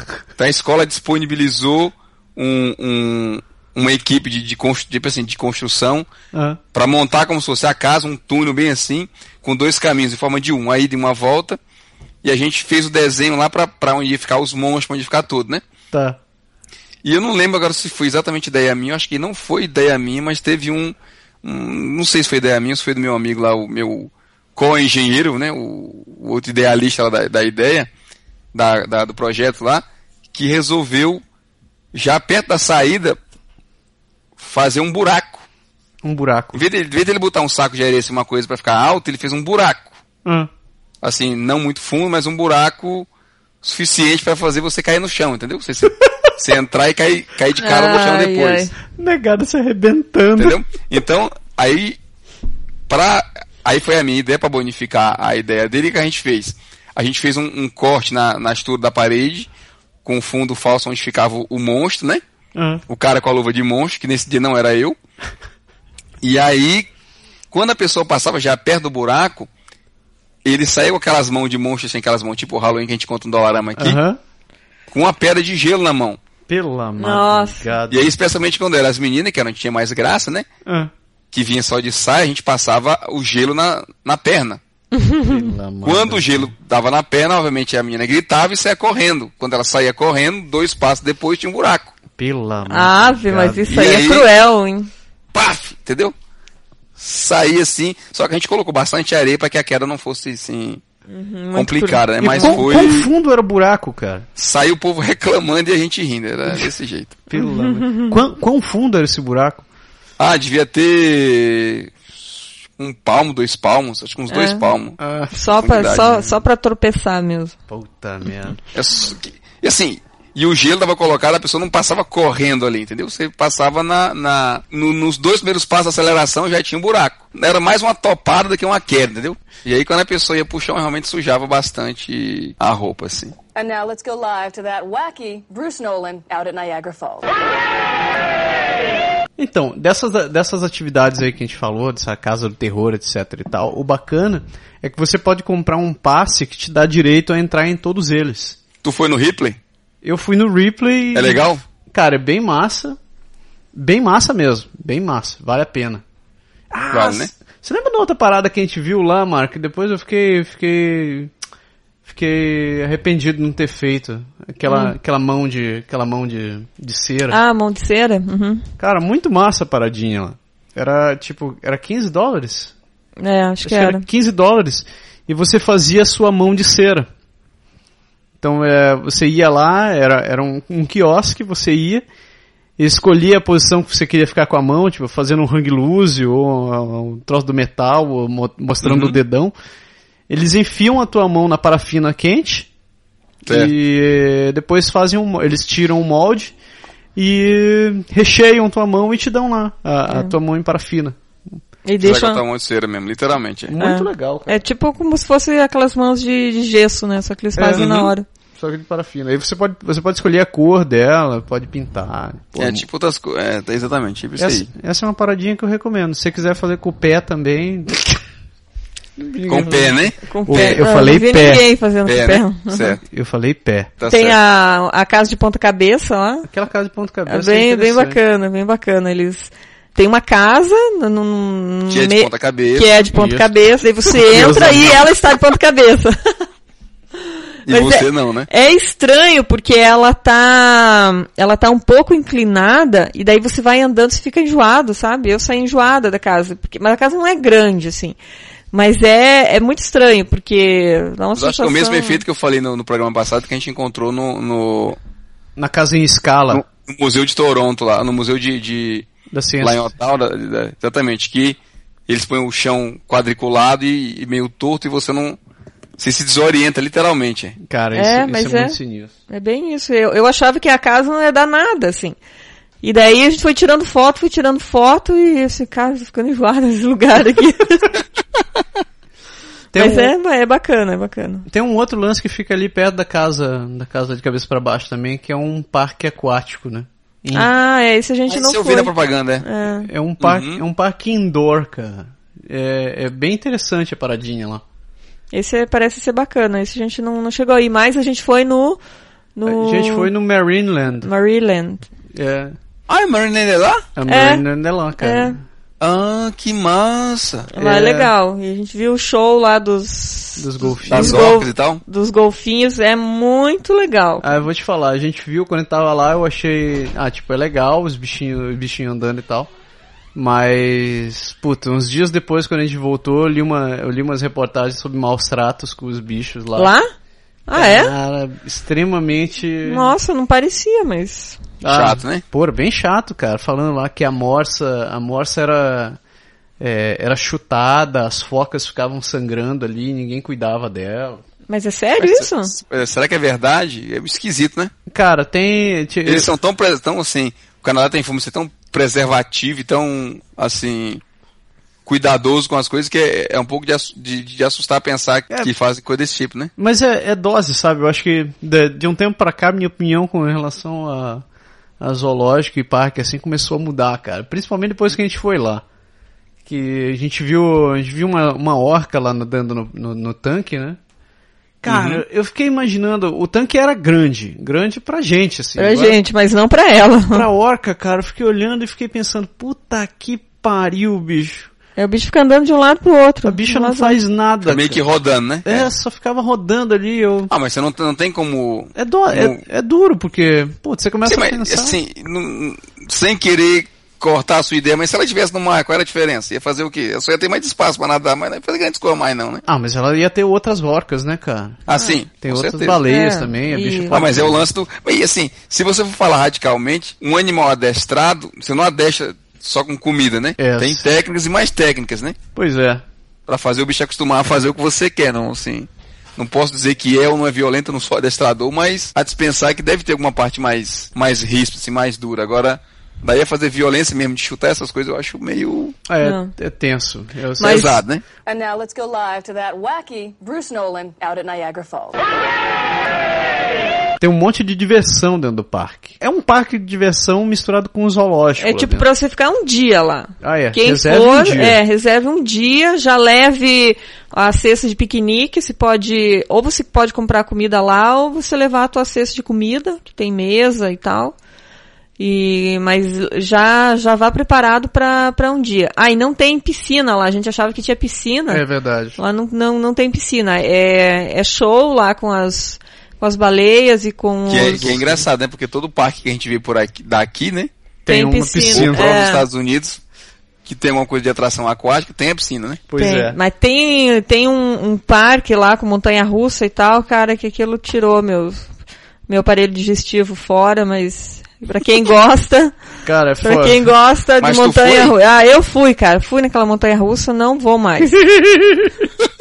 Então a escola disponibilizou um, um- uma equipe de, de, constru, tipo assim, de construção ah. para montar como se fosse a casa, um túnel bem assim, com dois caminhos em forma de um, uma ida e uma volta. E a gente fez o desenho lá para onde ia ficar os monstros, pra onde ia ficar tudo, né? Tá. E eu não lembro agora se foi exatamente ideia minha, eu acho que não foi ideia minha, mas teve um, um- não sei se foi ideia minha, ou se foi do meu amigo lá, o meu co-engenheiro, né, o, o outro idealista lá da, da ideia, da, da- do projeto lá, que resolveu, já perto da saída, fazer um buraco. Um Em buraco. vez dele, em vez dele botar um saco de areia, assim, uma coisa para ficar alto, ele fez um buraco. Ah, Assim, não muito fundo, mas um buraco suficiente para fazer você cair no chão, entendeu? Você, se- você entrar e cair, cair de cara no chão Ai, depois. ai. negada se arrebentando. Entendeu? Então, aí pra, aí foi a minha ideia para bonificar a ideia dele que a gente fez. A gente fez um, um corte na, na estrutura da parede com o fundo falso onde ficava o, o monstro, né? Ah, O cara com a luva de monstro, que nesse dia não era eu. E aí, quando a pessoa passava já perto do buraco, ele saía com aquelas mãos de monstro, assim, aquelas mãos tipo o Halloween que a gente conta um dolarama aqui, Aham. com uma pedra de gelo na mão. Pela Nossa. madrugada. E aí, especialmente quando eram as meninas, que eram tinha mais graça, né? Ah, que vinha só de saia, a gente passava o gelo na, na perna. pela Quando o gelo dava na perna, obviamente a menina gritava e saia correndo. Quando ela saía correndo, dois passos depois tinha um buraco. Pela Ah, Ave, mas madrugada. isso Ah, E aí, aí- é cruel, hein? paf, entendeu? Sair assim, só que a gente colocou bastante areia para que a queda não fosse assim complicada, né? E Mas quão- foi. quão fundo era o buraco, cara? Saiu o povo reclamando e a gente rindo, era desse jeito. Pelo amor. Quão, quão fundo era esse buraco? Ah, devia ter um palmo, dois palmos, acho que uns dois É. palmos. Ah, Só pra, Profundidade, só, né? só pra tropeçar mesmo. puta merda. É só que- E assim, e o gelo tava colocado, a pessoa não passava correndo ali, entendeu? Você passava na, na- no- nos dois primeiros passos da aceleração já tinha um buraco. Era mais uma topada do que uma queda, entendeu? E aí quando a pessoa ia pro chão, realmente sujava bastante a roupa, assim. And now let's go live to that wacky Bruce Nolan out at Niagara Falls. Então, dessas, dessas atividades aí que a gente falou, dessa casa do terror, etc e tal, o bacana é que você pode comprar um passe que te dá direito a entrar em todos eles. Tu foi no Ripley? Eu fui no Ripley. e- É legal? Cara, é bem massa. Bem massa mesmo. Bem massa. Vale a pena. Ah, Vale, né? Você lembra da outra parada que a gente viu lá, Marco? Depois eu fiquei. Fiquei. Fiquei arrependido de não ter feito. Aquela, aquela mão de. Aquela mão de, de É. cera. Ah, mão de cera? Uhum. Cara, muito massa a paradinha lá. Era tipo, era 15 dólares? É, acho que Acho era. 15 dólares. E você fazia a sua mão de cera. Então é, você ia lá, era, era um, um quiosque, você ia, escolhia a posição que você queria ficar com a mão, tipo, fazendo um hang loose, ou uh, um troço do metal, ou mo- mostrando o dedão. Eles enfiam a tua mão na parafina quente, É. e depois fazem um, eles tiram o molde e recheiam tua mão e te dão lá a, a tua mão em parafina. E Deixa... deixa. Vai um monte de cera mesmo, literalmente. é. Muito legal, cara. É tipo como se fosse aquelas mãos de, de gesso, né? Só que eles É, fazem na uhum. hora. Só que de parafina. Aí você pode, você pode escolher a cor dela, pode pintar. Pô, É tipo outras coisas. É, tá exatamente, tipo isso essa, aí. essa é uma paradinha que eu recomendo. Se você quiser fazer com o pé também. Com o pé, né? Com O- pé. eu Ah, falei não vi pé. ninguém fazendo Pé, com pé. Uhum. né? Certo. Eu falei pé. Tá Tem certo. a, a casa de ponta-cabeça lá. Aquela casa de ponto É cabeça. bem, bem bacana, bem bacana. Eles têm uma casa no, no- Que é de me- ponta-cabeça. é que é de ponta cabeça, daí você entra e ela está de ponta cabeça. E Mas você é- não, né? É estranho porque ela tá, ela tá um pouco inclinada e daí você vai andando e fica enjoado, sabe? Eu saí enjoada da casa, porque, mas a casa não é grande assim. Mas é, é muito estranho porque dá uma Mas acho que é o mesmo sensação- efeito que eu falei no, no programa passado que a gente encontrou no- no, Na casa em escala no, no Museu de Toronto lá, no Museu de, de da lá em ciência. Ottawa, da- da- exatamente, que eles põem o chão quadriculado e, e meio torto e você não você se desorienta literalmente. Cara, É, isso isso mas é, é. muito sinistro. É bem isso. Eu, eu achava que a casa não ia dar nada, assim. E daí a gente foi tirando foto, foi tirando foto e esse cara tô ficando enjoado nesse lugar aqui. Tem Mas um- é, é bacana, é bacana. Tem um outro lance que fica ali perto da casa, da casa de cabeça pra baixo também, que é um parque aquático, né? Em- Ah, é, isso a gente Mas não se eu foi. vi na propaganda, é. É. É um parque, Uhum. é um parque indoor, cara. É, é bem interessante a paradinha lá. Esse é- parece ser bacana. Esse a gente não, não chegou aí, mas a gente foi no. no... A gente foi no Marineland. Maryland. É, Ah, é Marinelli lá? a Marineland é lá, cara. Ah, que massa. Lá é. É. legal. E a gente viu o show lá dos. Dos golfinhos. Dos, Das Gol- orcas e gol... tal. dos golfinhos. É muito legal. Ah, eu vou te falar, a gente viu quando tava lá, eu achei, ah, tipo, é legal os bichinhos, os bichinhos andando e tal. Mas, puta, uns dias depois quando a gente voltou, eu li uma, eu li umas reportagens sobre maus tratos com os bichos lá. Lá? Ah, é? Cara, extremamente. Nossa, não parecia, mas. Ah, Chato, né? Pô, era bem chato, cara. Falando lá que a morsa, a morsa era, é, era chutada, as focas ficavam sangrando ali, ninguém cuidava dela. Mas é sério isso? É, Será que é verdade? É esquisito, né? Cara, tem. ti- Eles são tão, pre- tão assim. O Canadá tem fome de ser tão preservativo e tão, assim, cuidadoso com as coisas que é, é um pouco de, assu- de, de assustar pensar É. que fazem coisa desse tipo, né? Mas é, é dose, sabe? Eu acho que de, de um tempo pra cá, minha opinião com relação a, a zoológico e parque assim começou a mudar, cara. Principalmente depois que a gente foi lá. Que a gente viu, a gente viu uma, uma orca lá nadando no, no, no tanque, né? Cara, eu fiquei imaginando, o tanque era grande, grande pra gente, assim. Pra Agora, gente, mas não pra ela. Pra orca, cara, eu fiquei olhando e fiquei pensando, puta que pariu, bicho. É, o bicho fica andando de um lado pro outro. A bicha De um não lado- faz nada. Tá meio que cara. rodando, né? É, só ficava rodando ali, eu... Ah, mas você não, não tem como. É, dó- é, é duro, porque, putz, você começa Sim, a mas, pensar. assim, não- sem querer cortar a sua ideia, mas se ela estivesse no mar, qual era a diferença? Ia fazer o quê? Eu só ia ter mais espaço pra nadar, mas não ia fazer grandes coisas mais, não, né? Ah, mas ela ia ter outras orcas, né, cara? Assim, Tem com outras certeza. baleias É, também, a e- bicha Ah, Ah, mas é o lance do. E assim, se você for falar radicalmente, um animal adestrado, você não adestra só com comida, né? É. Tem técnicas e mais técnicas, né? Pois é. Pra fazer o bicho acostumar a fazer o que você quer, não, assim. Não posso dizer que é ou não é violento, eu não sou adestrador, mas a dispensar é que deve ter alguma parte mais, mais ríspida, assim, mais dura. Agora, daí a fazer violência mesmo, de chutar essas coisas, eu acho meio Não. É, é tenso. Eu sei. Mas- pesado, né? And now let's go live to that wacky Bruce Nolan out at Niagara Falls. Tem um monte de diversão dentro do parque. É um parque de diversão misturado com um zoológico. É lá tipo dentro. pra você ficar um dia lá. Ah, é. Quem Reserve for, um dia. é, reserve um dia, já leve a cesta de piquenique, se pode, ou você pode comprar comida lá, ou você levar a tua cesta de comida, que tem mesa e tal. E, mas já, já vá preparado pra, pra um dia. Ah, e não tem piscina lá, a gente achava que tinha piscina. É verdade. Lá não, não, não tem piscina. É, é show lá com as, com as baleias e com Que é, os... que é engraçado, né? Porque todo parque que a gente vê por aqui, daqui, né? tem uma piscina. piscina. Ou prova É. dos Estados Unidos, que tem alguma coisa de atração aquática, tem a piscina, né? Pois tem, é. Mas tem, tem um, um parque lá com montanha russa e tal, cara, que aquilo tirou meu, meu aparelho digestivo fora, mas pra quem gosta, Cara, é pra foda. quem gosta de Mas tu montanha foi? russa. Ah, eu fui, cara, fui naquela montanha russa, não vou mais.